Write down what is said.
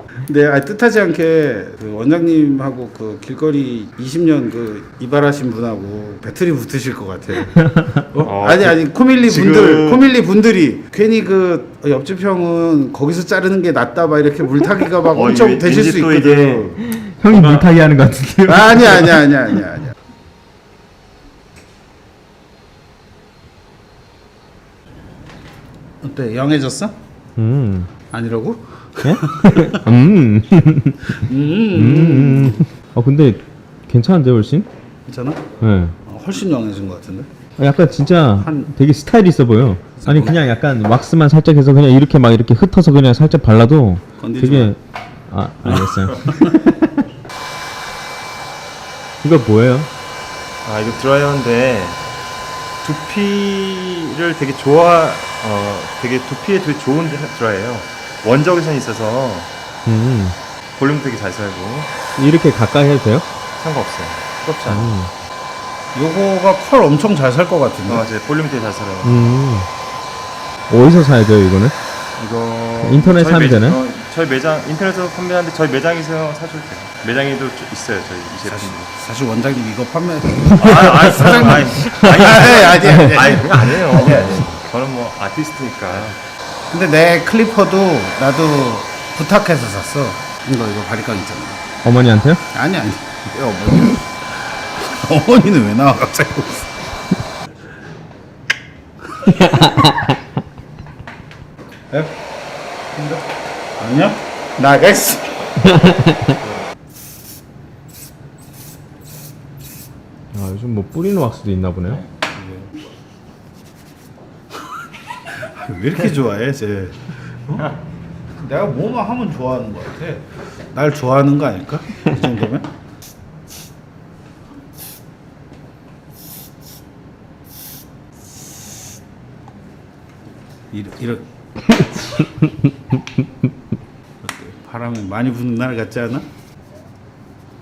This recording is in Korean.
네, 아니, 뜻하지 않게 그 원장님하고 그 길거리 20년 그 이발하신 분하고 배틀이 붙으실 것 같아요. 어? 어, 아니 그- 아니 코밀리 지금- 분들 코밀리 분들이 괜히 그 옆집 형은 거기서 자르는 게 낫다 막 이렇게 물타기가 막 어, 엄청 이게 되실 왠지 수 또 있거든. 형이 물타기 하는 것 같은데요 아니 아니 아니 아니 아니. 어때 영해졌어? 음. 아니라고? 예? 음. 음, 음. 어 근데 괜찮은데 훨씬? 괜찮아? 예. 어, 훨씬 영해진 것 같은데. 어, 약간 진짜 한- 되게 스타일 있어 보여. 아니 그냥 약간 왁스만 살짝 해서 그냥 이렇게 막 이렇게 흩어서 그냥 살짝 발라도 건들지 되게 아 알겠어요. 이거 뭐예요? 아 이거 드라이어인데 두피를 되게 좋아 어 되게 두피에 되게 좋은 드라이예요. 원적외선이 있어서 음. 볼륨 되게 잘 살고 이렇게 가까이 해도 돼요? 상관없어요. 부럽지 않아요. 음. 요거가 컬 엄청 잘 살 것 같은데. 어, 맞아요. 볼륨 되게 잘 살아요. 음. 어디서 사야 돼요 이거는? 이거 인터넷 저희 사면 매장- 되나요? 어, 저희 매장 인터넷으로 판매하는데 저희 매장에서 사셔도 돼요. 매장에도 좀 있어요. 저희 이 제품이. 사실 원장님 이거 판매. 아, 아, 사장님. 아니, 아니 아니 아니. 아니, 그거 아니에요. 저는 뭐 아티스트니까. 근데 내 클리퍼도 나도 부탁해서 샀어. 이거 이거 바리깡 있잖아. 어머니한테요? 아니 아니. 내 어머니. 어머니는 왜 나와 갑자기? 에? 아니야? 나가있어. 아 요즘 뭐 뿌리는 왁스도 있나 보네요. 왜 이렇게 좋아해, 쟤? 어? 내가 뭐만 하면 좋아하는 것 같아. 날 좋아하는 거 아닐까? 이 정도면? 이러, 이러. 바람이 많이 부는 날 같지 않아?